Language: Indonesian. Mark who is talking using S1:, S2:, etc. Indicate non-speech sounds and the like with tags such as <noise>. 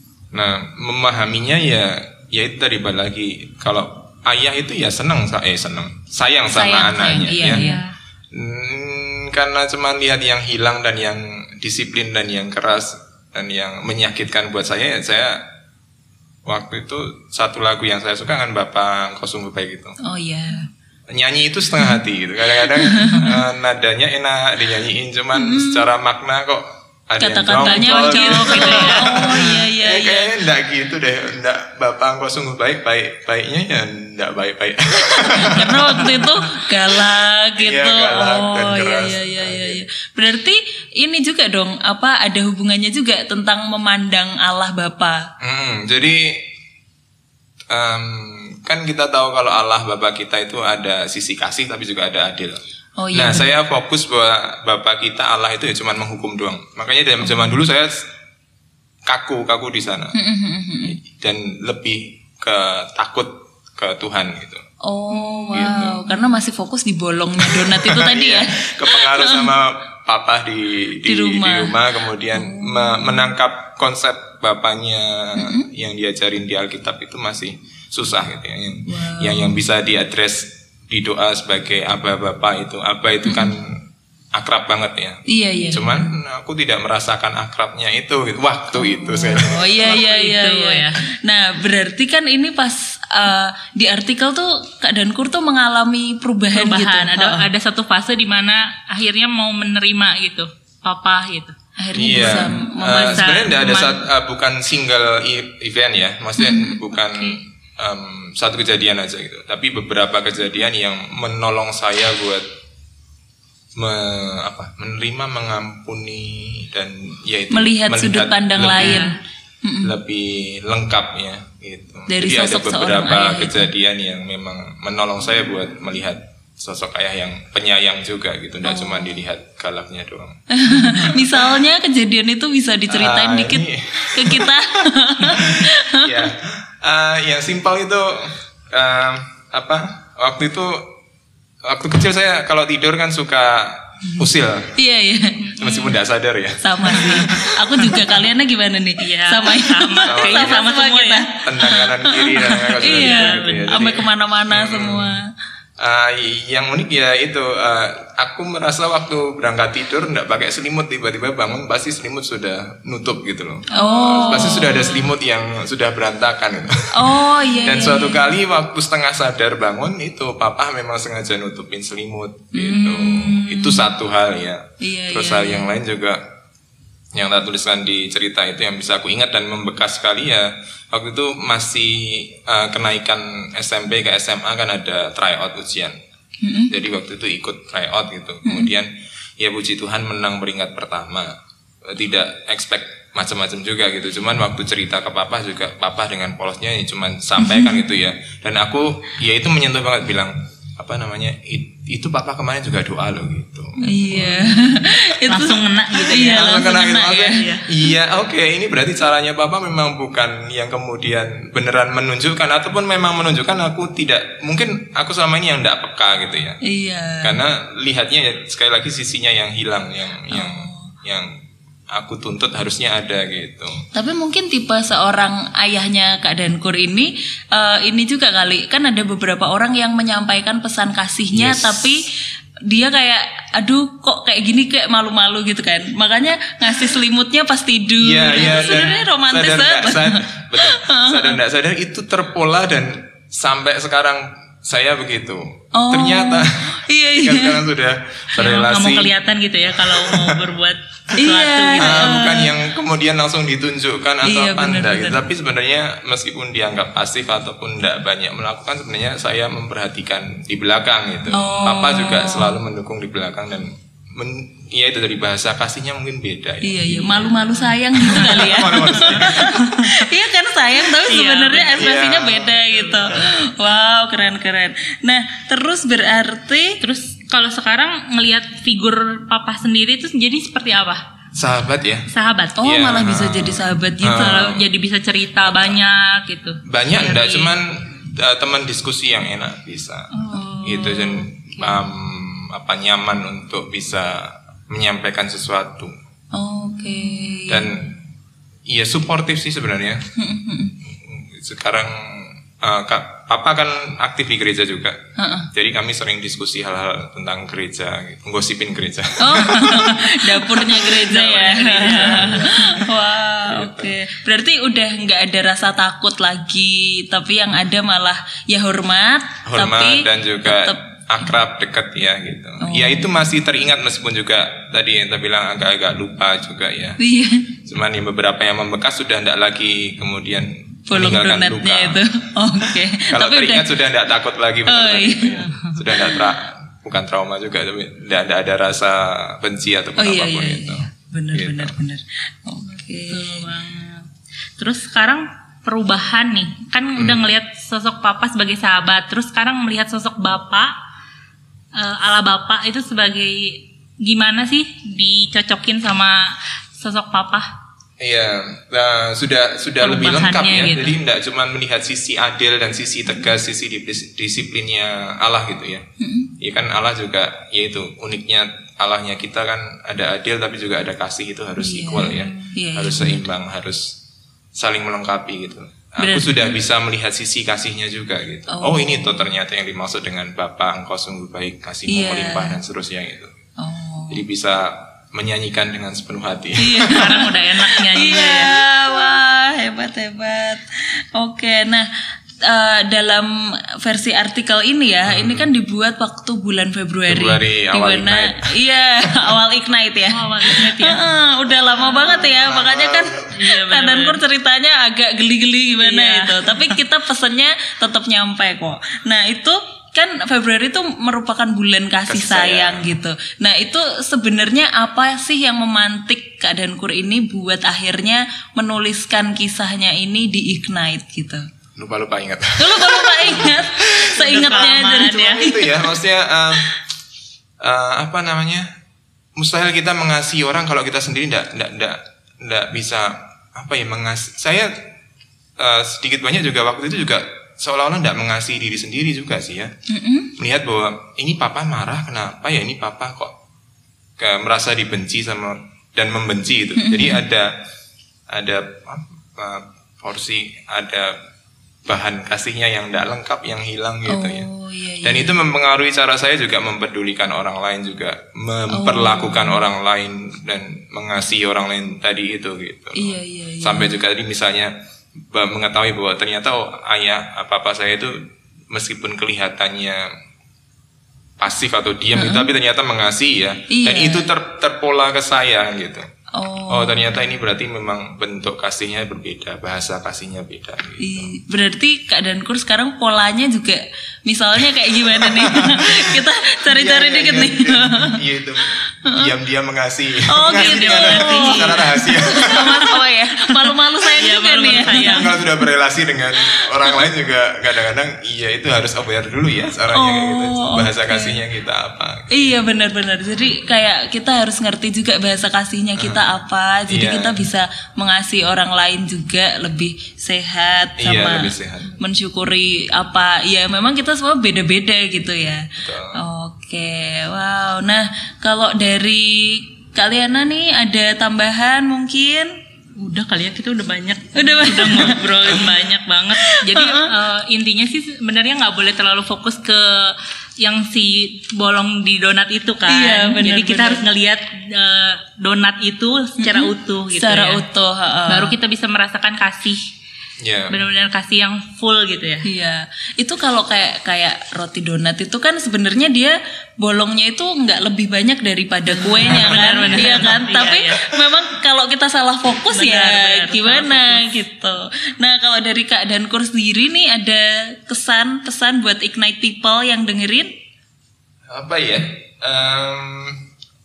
S1: Nah, memahaminya ya ya itu tadi balik lagi kalau ayah itu ya senang eh senang sayang sama
S2: Sayang,
S1: anaknya
S2: sayang, iya,
S1: ya.
S2: iya.
S1: Hmm, karena cuma lihat yang hilang dan yang disiplin dan yang keras dan yang menyakitkan buat saya ya saya waktu itu satu lagu yang saya suka kan Bapak Engkau Sungguh Baik itu
S2: Oh iya.
S1: nyanyi itu setengah hati gitu kadang-kadang <laughs> eh, nadanya enak dinyanyiin cuman secara makna kok ada
S2: Kata-katanya
S1: gitu.
S2: gitu ya. <laughs> Oh iya iya
S1: Ya,
S2: iya.
S1: kayaknya enggak gitu deh enggak Bapak Engkau Sungguh Baik baik baiknya ya enggak baik-baik <laughs>
S2: Karena waktu itu galak gitu.
S1: Iya, galak dan
S2: oh iya
S1: keras.
S2: iya iya iya. iya. Berarti ini juga dong apa ada hubungannya juga tentang memandang Allah Bapa.
S1: Hmm, jadi em, kan kita tahu kalau Allah Bapa kita itu ada sisi kasih tapi juga ada adil.
S2: Oh iya.
S1: Nah, saya fokus bahwa Bapak kita Allah itu ya cuma menghukum doang. Makanya dalam zaman dulu saya kaku kaku di sana dan lebih ke takut ke Tuhan gitu.
S2: Oh wow, karena masih fokus di bolongnya donat itu <laughs> tadi ya.
S1: Iya, kepengaruh sama <laughs> papa di
S2: Di
S1: di,
S2: rumah.
S1: di rumah, kemudian me- menangkap konsep bapaknya yang diajarin di Alkitab itu masih susah gitu ya. Yang yang, yang bisa diadres di doa sebagai aba bapak itu aba itu kan akrab banget ya.
S2: Iya iya.
S1: Cuman aku tidak merasakan akrabnya itu gitu. waktu itu saya.
S2: Oh iya iya iya,
S3: itu
S2: iya.
S3: ya.
S2: Nah berarti kan ini pas uh, di artikel tuh Kak Dankur tuh mengalami perubahan,
S3: perubahan
S2: gitu.
S3: ada
S2: Heeh.
S3: ada satu fase di mana akhirnya mau menerima gitu papa gitu
S2: Akhirnya
S1: Iya,
S2: bisa membaca.
S1: sebenarnya tidak ada sat- eh, bukan single event ya, maksudnya bukan em, satu kejadian aja gitu, tapi beberapa kejadian yang menolong saya buat me- apa, menerima, mengampuni dan yaitu
S2: Melihat sudut pandang
S1: lebih,
S2: lain.
S1: lebih lengkap ya gitu.
S2: Dari
S1: Jadi ada
S2: sosok seorang
S1: beberapa
S2: ayah itu.
S1: kejadian yang memang menolong saya buat melihat sosok ayah yang penyayang juga gitu, tidak
S2: Oh.
S1: cuma dilihat galaknya doang. <laughs>
S2: Misalnya kejadian itu bisa diceritain
S1: Ah,
S2: dikit
S1: ini.
S2: ke kita. <laughs>
S1: ya eh, yang simpel itu em, apa waktu itu waktu kecil saya kalau tidur kan suka usil
S2: iya iya.
S1: meskipun tidak sadar ya
S2: Sama sih. Aku juga kaliannya gimana nih?
S3: Iya,
S2: sama ya?
S3: sama. Kayaknya sama semua ya.
S1: tendang kanan kiri dan suka
S2: Iya,
S1: tidur gitu ya.
S2: Sampai ke mana-mana semua.
S1: Eh, yang unik ya itu eh, aku merasa waktu berangkat tidur tidak pakai selimut tiba-tiba bangun pasti selimut sudah nutup gitu loh
S2: Oh.
S1: pasti sudah ada selimut yang sudah berantakan gitu.
S2: Oh iya. <laughs>
S1: Dan
S2: iya.
S1: suatu kali waktu setengah sadar bangun itu papa memang sengaja nutupin selimut gitu. Itu satu hal ya.
S2: Hmm. Iya,
S1: Terus
S2: iya,
S1: hal yang lain juga yang tak tuliskan di cerita itu yang bisa aku ingat dan membekas sekali ya waktu itu masih uh, kenaikan SMP ke SMA kan ada tryout ujian.
S2: Mm-mm.
S1: Jadi waktu itu ikut tryout gitu. Kemudian ya puji Tuhan menang peringkat pertama. Eh, Tidak expect macam-macam juga gitu. Cuman waktu cerita ke papa juga papa dengan polosnya ya cuman sampaikan gitu ya. Dan aku ya itu menyentuh banget bilang apa namanya "It- itu papa kemarin juga doa loh gitu.
S2: Iya. <laughs> itu
S3: langsung ngena gitu
S2: Iya,
S3: ya
S2: langsung
S1: kena gitu
S2: kena ya.
S1: maksudnya, Iya, oke. Ini berarti caranya papa memang bukan yang kemudian beneran menunjukkan ataupun memang menunjukkan aku tidak mungkin aku selama ini yang tidak peka gitu ya.
S2: Iya.
S1: Karena lihatnya ya sekali lagi sisinya yang hilang, yang yang
S2: Oh.
S1: yang aku tuntut harusnya ada gitu.
S2: Tapi mungkin tipe seorang ayahnya Kak Dankur ini uh, ini juga kali kan ada beberapa orang yang menyampaikan pesan kasihnya
S1: Yes.
S2: tapi dia kayak aduh kok kayak gini kayak malu-malu gitu kan. Makanya ngasih selimutnya pas tidur.
S1: Iya, iya.
S2: Itu sebenarnya
S1: dan
S2: romantis
S1: sadar
S2: banget. <laughs>
S1: sad- betul. Sadar nggak sadar itu terpola dan sampai sekarang saya begitu.
S2: Oh,
S1: Ternyata <laughs>
S2: iya,
S1: kan
S2: iya.
S1: sekarang sudah
S3: nggak
S1: berrelasi.
S3: mau kelihatan gitu ya kalau mau <laughs> berbuat sesuatu
S2: Iya.
S3: gitu.
S1: Ah, bukan yang kemudian langsung ditunjukkan atau
S2: Iya,
S1: enggak gitu.
S2: benar.
S1: Tapi sebenarnya meskipun dianggap pasif ataupun enggak banyak melakukan sebenarnya saya memperhatikan di belakang gitu.
S2: Oh.
S1: Papa juga selalu mendukung di belakang dan men, ya itu dari bahasa kasihnya mungkin beda ya.
S2: Iya iya malu-malu sayang gitu <laughs> kali ya.
S1: Malu-malu sayang. <laughs>
S2: Iya kan sayang tapi
S3: Iya,
S2: sebenarnya ekspresinya
S1: Iya.
S2: beda gitu. Wow keren-keren. Nah terus berarti
S3: Terus kalau sekarang ngelihat figur papa sendiri itu jadi seperti apa?
S1: Sahabat ya.
S3: Sahabat.
S2: oh
S1: Iya.
S2: malah bisa jadi sahabat gitu.
S3: Kalau jadi bisa cerita banyak gitu.
S1: Banyak enggak cuman uh, teman diskusi yang enak bisa. Gitu dan um, apa nyaman untuk bisa menyampaikan sesuatu.
S2: Oke.
S1: dan iya suportif sih sebenarnya <laughs> sekarang eh, Kak, papa kan aktif di gereja juga
S2: Heeh.
S1: jadi kami sering diskusi hal-hal tentang gereja gitu, gosipin gereja
S2: Oh, <laughs> dapurnya gereja ya. <laughs> Wah, oke. Berarti udah nggak ada rasa takut lagi, tapi yang ada malah ya hormat,
S1: hormat
S2: tapi
S1: dan juga
S2: tetap
S1: akrab dekat ya gitu
S2: Oh.
S1: ya itu masih teringat meskipun juga tadi yang kita bilang agak-agak lupa juga ya
S2: iya.
S1: cuman yang beberapa yang membekas sudah tidak lagi kemudian meninggalkan luka
S2: itu. <laughs> Oke.
S1: Kalau
S2: Tapi udah
S1: teringat sudah tidak takut lagi
S2: Oh,
S1: benar-benar
S2: iya.
S1: gitu ya. Sudah tidak tra- bukan trauma juga tapi tidak ada, ada rasa benci ataupun
S2: Oh iya
S1: apa pun
S2: iya.
S1: itu.
S2: iya. Benar
S1: Gitu.
S2: benar benar. Oke.
S3: Banget. Terus sekarang perubahan nih, kan udah ngelihat sosok papa sebagai sahabat, terus sekarang melihat sosok bapak eh, ala bapak itu sebagai gimana sih dicocokin sama sosok papa?
S1: Iya, nah, sudah sudah lebih lengkap ya.
S3: gitu.
S1: Jadi tidak cuma melihat sisi adil dan sisi tegas, sisi dis- disiplinnya Allah gitu ya. Iya kan Allah juga, yaitu uniknya Allahnya kita kan ada adil tapi juga ada kasih itu harus
S2: Iya.
S1: equal ya,
S2: Iya,
S1: harus seimbang, harus saling melengkapi gitu. Aku
S2: Berarti-
S1: sudah bisa melihat sisi kasihnya juga gitu.
S2: Oh.
S1: Oh, ini tuh ternyata yang dimaksud dengan Bapa engkau sungguh baik, kasihmu
S2: Iya.
S1: melimpah dan seterusnya gitu.
S2: Oh.
S1: Jadi bisa menyanyikan dengan sepenuh hati.
S2: Iya. <laughs>
S3: Sekarang udah enak nyanyinya ya.
S2: Iya, wah hebat hebat. Oke, nah eh, dalam versi artikel ini ya, ini kan dibuat waktu bulan Februari,
S1: Hmm. Februari, awal
S2: Dimana-
S1: Ignite.
S2: Iya, <laughs> awal ignite ya.
S3: Oh, awal Ignite ya.
S2: Heeh, udah lama banget ya, makanya kan
S3: Iya, <laughs>
S2: kadang Pur ceritanya agak geli-geli gimana
S3: Iya.
S2: itu. Tapi kita pesennya tetap nyampe kok. Nah itu kan Februari itu merupakan bulan kasih,
S1: Kasih
S2: sayang.
S1: sayang.
S2: gitu. Nah itu sebenarnya apa sih yang memantik keadaan Kur ini buat akhirnya menuliskan kisahnya ini di Ignite gitu.
S1: Lupa-lupa ingat.
S2: Nggak <laughs> ingat, seingatnya aja.
S3: ya.
S1: itu ya maksudnya um, uh, apa namanya mustahil kita mengasihi orang kalau kita sendiri tidak tidak tidak tidak bisa apa ya mengasih saya uh, sedikit banyak juga waktu itu juga seolah-olah tidak mengasihi diri sendiri juga sih ya
S2: Mm-mm.
S1: melihat bahwa ini papa marah kenapa ya ini papa kok kayak merasa dibenci sama dan membenci itu jadi ada ada uh, porsi ada bahan kasihnya yang tidak lengkap yang hilang gitu ya
S2: Oh iya iya.
S1: dan itu mempengaruhi cara saya juga mempedulikan orang lain juga memperlakukan orang lain dan mengasihi orang lain tadi itu gitu
S2: Iya iya iya.
S1: sampai juga tadi misalnya mengetahui bahwa ternyata oh, ayah apa apa saya itu meskipun kelihatannya pasif atau diam gitu, tapi ternyata mengasihi ya dan
S2: Iya.
S1: itu ter- terpola ke saya gitu
S2: Oh.
S1: oh ternyata ini berarti memang bentuk kasihnya berbeda bahasa kasihnya beda gitu.
S2: Berarti Kak Dankur sekarang polanya juga misalnya kayak gimana nih? <laughs> Kita cari-cari
S1: Iya, iya,
S2: dikit
S1: iya,
S2: nih.
S1: iya. Iya itu <laughs> diam-diam mengasihi.
S2: Oh,
S1: Mengasihi
S2: gitu.
S1: secara- Secara rahasia.
S2: Sama apa ya? Malu-malu sayang
S3: Iya,
S2: juga nih ya.
S1: Kalau sudah berelasi dengan orang lain juga kadang-kadang iya itu harus aware dulu ya caranya kayak gitu.
S2: Oh,
S1: Bahasa
S2: oke.
S1: kasihnya kita apa.
S2: Iya benar-benar. Jadi kayak kita harus ngerti juga bahasa kasihnya kita apa. Jadi
S1: Iya.
S2: kita bisa mengasihi orang lain juga lebih sehat
S1: Iya,
S2: sama
S1: lebih sehat.
S2: mensyukuri apa. Ya memang kita semua beda-beda gitu ya.
S1: Betul.
S2: Oke, wow. Nah kalau dari Kaliana nih ada tambahan mungkin?
S3: Udah kali ya kita udah banyak
S2: Udah banyak.
S3: udah ngobrolin banyak banget. Jadi <laughs> eh, intinya sih sebenarnya nggak boleh terlalu fokus ke yang si bolong di donat itu kan.
S2: Iya, benar,
S3: Jadi kita
S2: benar.
S3: harus ngelihat eh, donat itu secara utuh gitu
S2: Secara
S3: ya.
S2: utuh. heeh.
S3: Baru kita bisa merasakan kasih.
S1: Ya.
S3: Benar-benar kasih yang full gitu ya.
S2: Iya, itu kalau kayak kayak roti donat itu kan sebenarnya dia bolongnya itu nggak lebih banyak daripada kuenya kan,
S3: Benar, benar.
S2: iya kan?
S3: Iya,
S2: Tapi
S3: iya.
S2: memang kalau kita salah fokus
S3: Benar,
S2: ya
S3: benar,
S2: gimana gitu. Nah kalau dari Kak dan Kur sendiri nih ada kesan-pesan buat ignite people yang dengerin?
S1: apa ya Em,